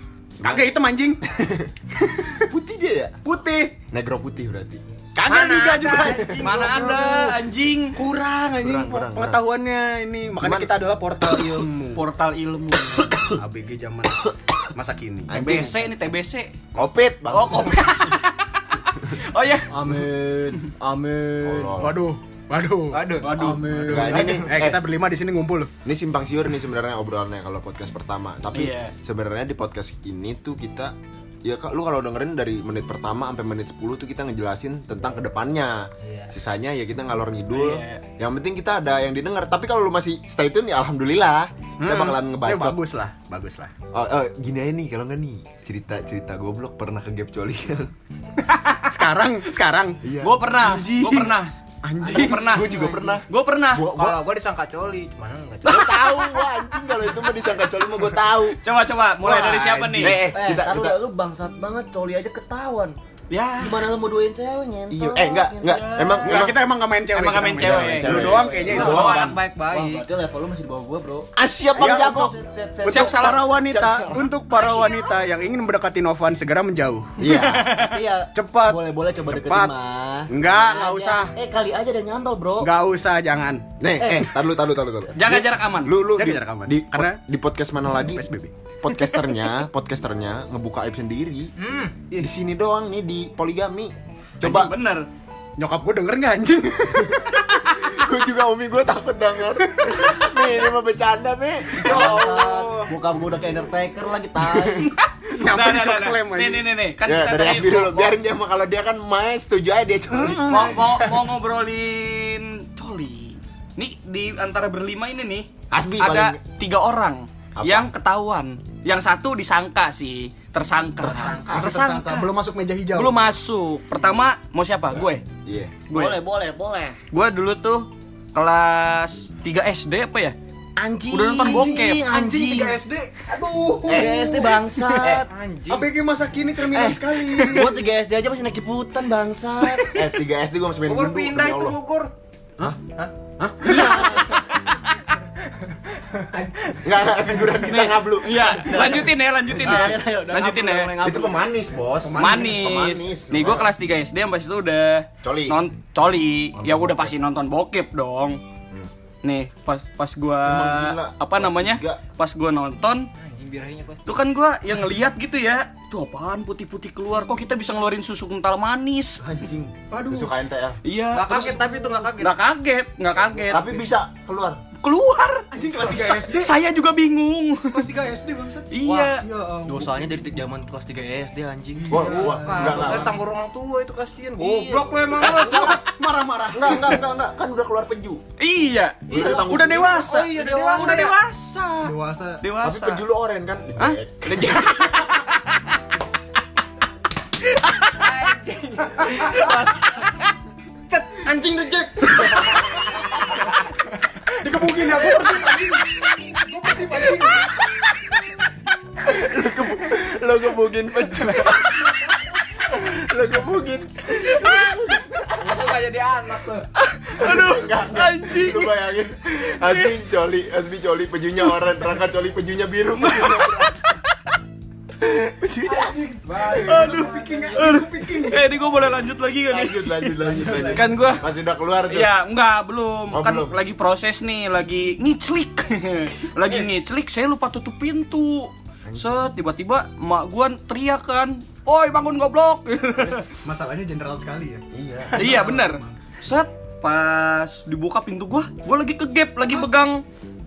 Kagak hitam anjing. Putih dia ya? Putih. Negro putih berarti Kagak liga juga. Iya, anjing. Mana ada anjing Kurang anjing Kurang, kurang, pengetahuannya ini. Makanya Cuman- kita adalah portal ilmu. portal ilmu. ABG zaman masa kini. Anjing. TBC ini TBC. Kopit bang Oh, kopi. Oh ya. Amin. Amin. Waduh Waduh, waduh. Waduh. Waduh. Amin. Nggak, ini nih, Eh, kita berlima di sini ngumpul loh. ini simpang siur nih sebenarnya obrolannya kalau podcast pertama tapi Iya. sebenarnya di podcast ini tuh kita ya kak lu kalau dengerin dari menit pertama sampai menit 10 tuh kita ngejelasin tentang kedepannya sisanya ya kita ngalor ngidul Iya. yang penting kita ada yang didengar tapi kalau lu masih stay tune ya alhamdulillah kita Hmm. bakalan Ya, ngebacot bagus lah, bagus lah. Oh, oh, gini aja nih kalau nggak nih cerita cerita goblok pernah ke gap coli Sekarang, sekarang. Iya. Gua pernah, gua pernah. Anjing. Pernah. Gue juga pernah. Gue pernah. Gua, gua, Kalau gue disangka coli, cuman enggak coli. gua tahu gua anjing kalau itu mah disangka coli mah gua tahu. Coba coba mulai dari siapa anjing. nih? Eh, Eh, kita- taruh kita- dah, lu bangsat banget, coli aja ketahuan. Ya. Gimana lu mau duain cewek Gitu. ngentot? Iya, eh enggak, enggak. Emang Enggak, emang kita emang gak main cewek. Iya, Emang nggak kita main nggak cewek. Lu Cewek. doang kayaknya Lu itu. doang. Semua anak Wah, baik-baik. berarti Ah, level lu masih di bawah gua, Bro. Asyap Bang Ya, Jago. Iya, Set, set, set. Untuk para wanita, untuk para wanita yang ingin mendekati Novan segera menjauh. Iya. Tapi ya Cepat. boleh-boleh coba Cepat. deketin mah. Enggak, enggak Aja. usah. Eh, kali aja ada nyantol, Bro. Enggak usah, jangan. Nih, eh, tar lu, tar lu, tar lu, tar lu. Jaga jarak aman. Lu lu Jaga di, jarak aman. di, Karena di podcast mana lagi? PSBB. Podcasternya, podcasternya ngebuka aib sendiri. Hmm? Di sini doang nih di poligami. Coba Bener. Nyokap gue denger nggak anjing? gue juga Umi gue takut denger. Nih, ini mah bercanda, nih. Ya Allah. Buka gua udah kayak Undertaker lagi tai. Nyampe Nah, di nah, Jok nah, Slam nah. Nih anjing. nih nih nih. Kan Ya, kita dari tadi Asbi dulu. mau- Biarin dia mah kalau dia kan main setuju aja dia coli. mau mau mau ngobrolin coli. Nih di antara berlima ini nih Asbi paling- ada tiga orang Apa? yang ketahuan. Yang satu disangka sih, tersangka. Tersangka. Masa tersangka belum masuk meja hijau. Belum masuk. Pertama mau siapa? Gue. Iya. Gue. boleh, boleh, boleh. Gue dulu tuh kelas 3 SD apa ya? Anjing. Udah nonton bokep, anjing. Anjing. Eh, Tiga SD. Aduh. Eh, Tiga SD bangsat. ABG masa kini cerminan Eh. sekali. Gua 3 SD aja masih naik ciputan bangsat. Eh, 3 SD gue masih main Bogor gundu. pindah demi itu Allah. Bogor. Iya. Enggak, enggak, efek guran kita ngablu. Iya, lanjutin ya, lanjutin ya. Ayo, ayo, iya, udah Lanjutin ngablu, ya. udah mulai Itu pemanis, Bos. Manis. Nih gue kelas 3 SD sampai situ udah Coli. Non coli. Ya udah pasti nonton bokep dong. Nih, pas pas gua Emang gila, apa kelas namanya? tiga. Pas gua nonton, Anjing birahinya pasti. tuh kan gua yang ngelihat gitu ya. Tuh apaan putih-putih keluar? Kok kita bisa ngeluarin susu kental manis? anjing. Aduh. Aduh. Suka NTL. Iya, Enggak terus kaget tapi itu enggak kaget. nggak kaget, nggak kaget. Tapi bisa keluar. keluar. Anjing, kelas tiga Sa- SD. Saya juga bingung. Kelas 3 SD bangsat. iya. Dosanya dari zaman kelas 3 SD anjing. Wah, wah, enggak, Enggak, saya enggak. tanggung orang tua itu kasihan. Iya. Goblok lu emang lu tuh. Marah-marah. Enggak, enggak, enggak, enggak. Kan udah keluar peju. Iya. Udah Udah, tanggung jawab. dewasa. Oh iya, dewasa Udah ya. dewasa. Dewasa. Tapi Dewasa. peju lu oren kan? Hah? Dibek. Udah jadi. Set anjing reject. Dikebukin aku persis anjing. Gua persis anjing. Lo gebugin peju. Lo gebugin. Lu kayak jadi anak lu. Aduh, anjing. Lu bayangin. Asbi coli, Asbi coli pejunya oren, Rangka coli pejunya biru. Aduh, piking aduh, piking. Eh, ini gue boleh lanjut lagi gak nih? Lanjut, lanjut, lanjut, lanjut. Kan gua masih udah keluar tuh. Ya, enggak, belum. Oh, kan belum. lagi proses nih, lagi ngiclik. lagi ngiclik, saya lupa tutup pintu. Set, tiba-tiba emak gua teriak kan, "Woi, bangun goblok." Masalahnya general sekali ya. Iya. iya, bener Set, pas dibuka pintu gua, gua lagi kegep, lagi megang